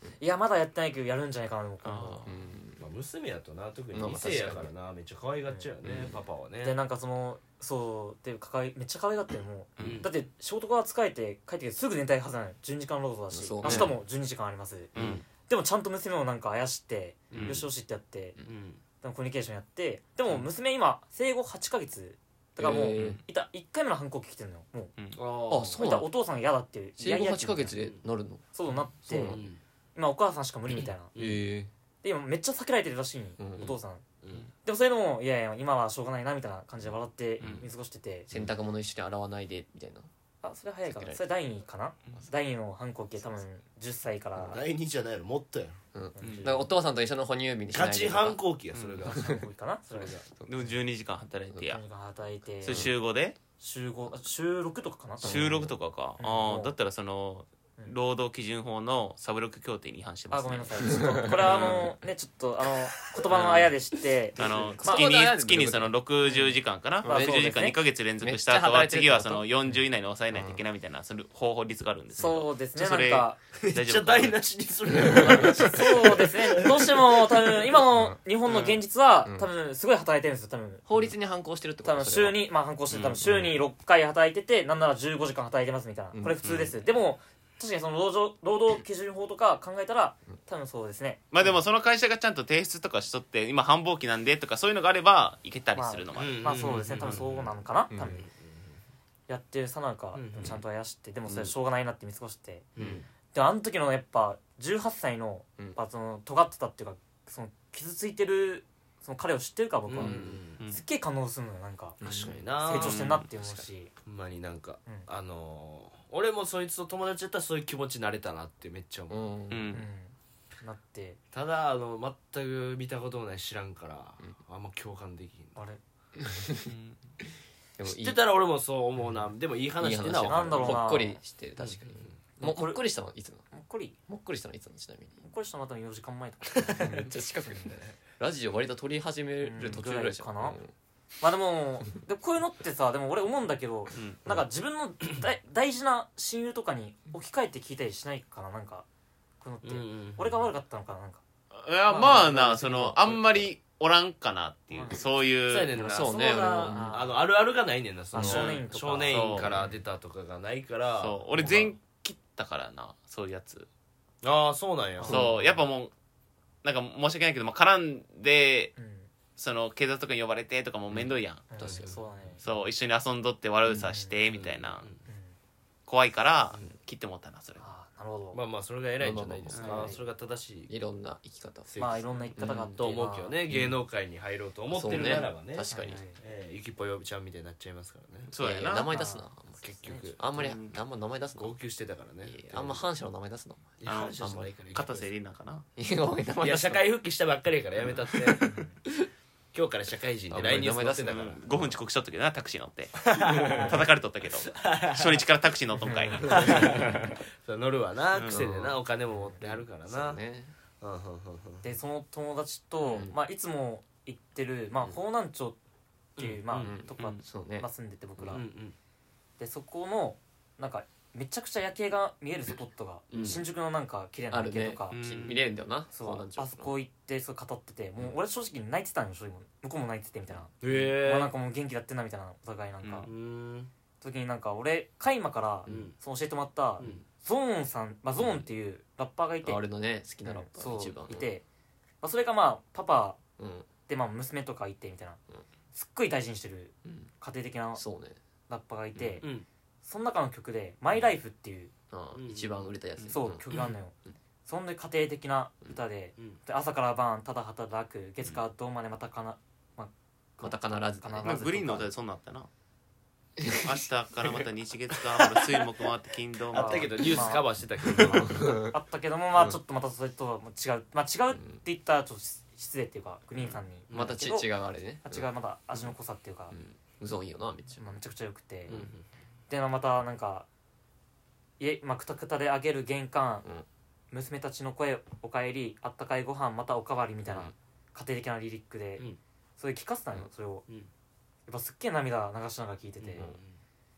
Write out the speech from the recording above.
いやまだやってないけどやるんじゃないかなでも今あ度うんまあ、娘やとな特にまあ2まあ確かに世やからなめっちゃ可愛がっちゃうよね、パパはねでなんかそのそうでかかいめっちゃ可愛がってもう、うんだって仕事から疲れて帰ってきてすぐ寝たいはずなのよ12時間労働だし、そうね明日も12時間あります、うんでもちゃんと娘をなんかあやして、うんよしよしってやってうんでもコミュニケーションやってでも娘今生後8ヶ月だからもへうーいた1回目の反抗期来てるのよもああそそうういなたのお父さんが嫌だってい生やい後や8ヶ月でなるのそうなっそうてなの今お母さんしか無理みたいなえで今めっちゃ避けられてるらしいんよえうんお父さんうんでもそれでもいやいや今はしょうがないなみたいな感じで笑ってうん見過ごしてて洗濯物一緒に洗わないでみたいなあそれは早いか避けらなれてそれ第2かなうん第2の反抗期多分10歳から第二じゃないのもっとやろだからお父さんと一緒の哺乳瓶にしないガでチとか反抗期やそれが、反抗期かなそれがでも12時間働いてや何か働いてそれ週5で週5週6とかかな多分収録とかかうんあうあんだったらそのうん労働基準法のサブロック協定に違反してまあすごねめんなさいちょっとこれはあのねちょっとあの言葉のあやで知ってあのまあ月にまあ月にその60時間かなまあそう60で時す間ね2ヶ月連続した後めはっちゃ働いてる次はそのっ40以内に抑えないといけないみたいなその方法律があるんですけどそうですねそなんれかめっ大ち丈ゃ夫か台無しにするやろそうですねどうしても多分今の日本の現実はうん多分すごい働いてるんですよ多分法律に反抗してるってこ多と分それ週はにまあ反抗して多分週に6回働いててなんなら15時間働いてますみたいうんなこれ普通ですでも確かにその労働労働基準法とか考えたら多分そうですねまあでもその会社がちゃんと提出とかしとって今繁忙期なんでとかそういうのがあればいけたりするのもある、まあそうですね多分そうなのかなうん多分やってるさなかうんちゃんとあやしてでもそれはしょうがないなって見過ごしてうんであの時のやっぱ18歳のうんやっぱその尖ってたっていうかその傷ついてるその彼を知ってるから僕はうんうんすっげえ感動するのよなんか確かに成な長してんなって思うしほんまになんか、うんあのー俺もそいつと友達やったらそういう気持ちになれたなってめっちゃ思う、うんううんんうんなってただあの全く見たこともない知らんから、あんま共感できんあれでもい知いってたら俺もそう思うなでもいい話してなやわかるなんだろうなほっこりしてる確かにもこもれっこりしたのいつのもっこりもっこりしたのいつのちなみにもっこりしたのは多分4時間前とかめっちゃ近くにラジオ割と撮り始める途中ぐらいじゃんうんぐらいかまあでもでこういうのってさでも俺思うんだけどうんなんか自分の大大事な親友とかに置き換えて聞いたりしないかななんかこういううんのうってん俺が悪かったのかななんかいやまあまあまあなそのあんまりおらんかなっていううそんうそうやいねうんなそうねだ俺もあのあるあるがないねんなそのあ少年院とか少年院から出たとかがないからそう俺全切ったからなそういうやつああそうなんやそうやっぱもうなんか申し訳ないけど、まあ、絡んでうんその警察とかに呼ばれてとかも面倒いやん、確確かにそうだねそう一緒に遊んどって悪さしてみたいな、うんうん怖いから切ってもったなそれああなるほどまあまあそれが偉いんじゃないですか、まあまあまあそれが正しいいろんな生き方正義まあいろんな言い方があってと思うけどね、芸能界に入ろうと思ってるならばねそうね確かにはいえー、ゆきぽよちゃんみたいになっちゃいますからねそうやいやいや名な前出すな結局あんまりあんま名前出すな号泣してたからねいやいやあんま反社の名前出すなおいや反省してないから片瀬里奈かない前いやお前名前 いや出す社な会復帰したばっかりやからやめ たって今日から社会人で来年乗ってたからうん5分遅刻しとったけどなタクシー乗って叩かれとったけど初日からタクシー乗っとんかいそう乗るわな癖でなお金も持ってはるからそなうねうんうんうんうんでその友達と、うんまあ、いつも行ってる、まあ、方南町っていう、まあうんとこが、うんそうねまあ、住んでて僕うら、んうんでそこのなんかめちゃくちゃ夜景が見えるスポットが、うん新宿のなんか綺麗なあ夜る景ねとか、うん見れるんだよなそうなんちゃあそこ行ってそう語っててもう俺正直泣いてたのよ正直向こうも泣いててみたいな、まあ、なへんかもう元気だってんなみたいなお互いなんか、ううん時になんか俺カイマから、うんその教えてもらった、うんゾーンさん、まあ、ゾーンっていうラッパーがいて、あれのね好きなラッパーそう一番のいて、まあ、それがまあパパうんでまあ娘とかいてみたいな、うんすっごい大事にしてるうん家庭的なそうねラッパーがいて、うんその中の曲で「マイライフっていう、あうん一番売れたやつそう、ん曲があるのよ、そんで家庭的な歌で,、うんで朝から晩ただ働く月からどうまでまたかな、まあ、また必ずだねなんかグリーンの歌でそんなんあったな明日からまた日月火水木回って金土あ回っったてけどニュースカバーしてたけどあったけどもまあちょっとまたそれとはもう違うまあ違うって言ったらちょっと失礼っていうかグリーンさんに、またちけど違うあれねあ違うまだ味の濃さっていうか、うんうぞんいいよなめっちゃまあ、めちゃくちゃ良くて、うんでまたなんか家まあくたくたであげる玄関、うん娘たちの声おかえりあったかいご飯またおかわりみたいな、うん家庭的なリリックで、うんそれ聞かせたのよ、うんそれを、うんやっぱすっげえ涙流しながら聞いてて、うんやっ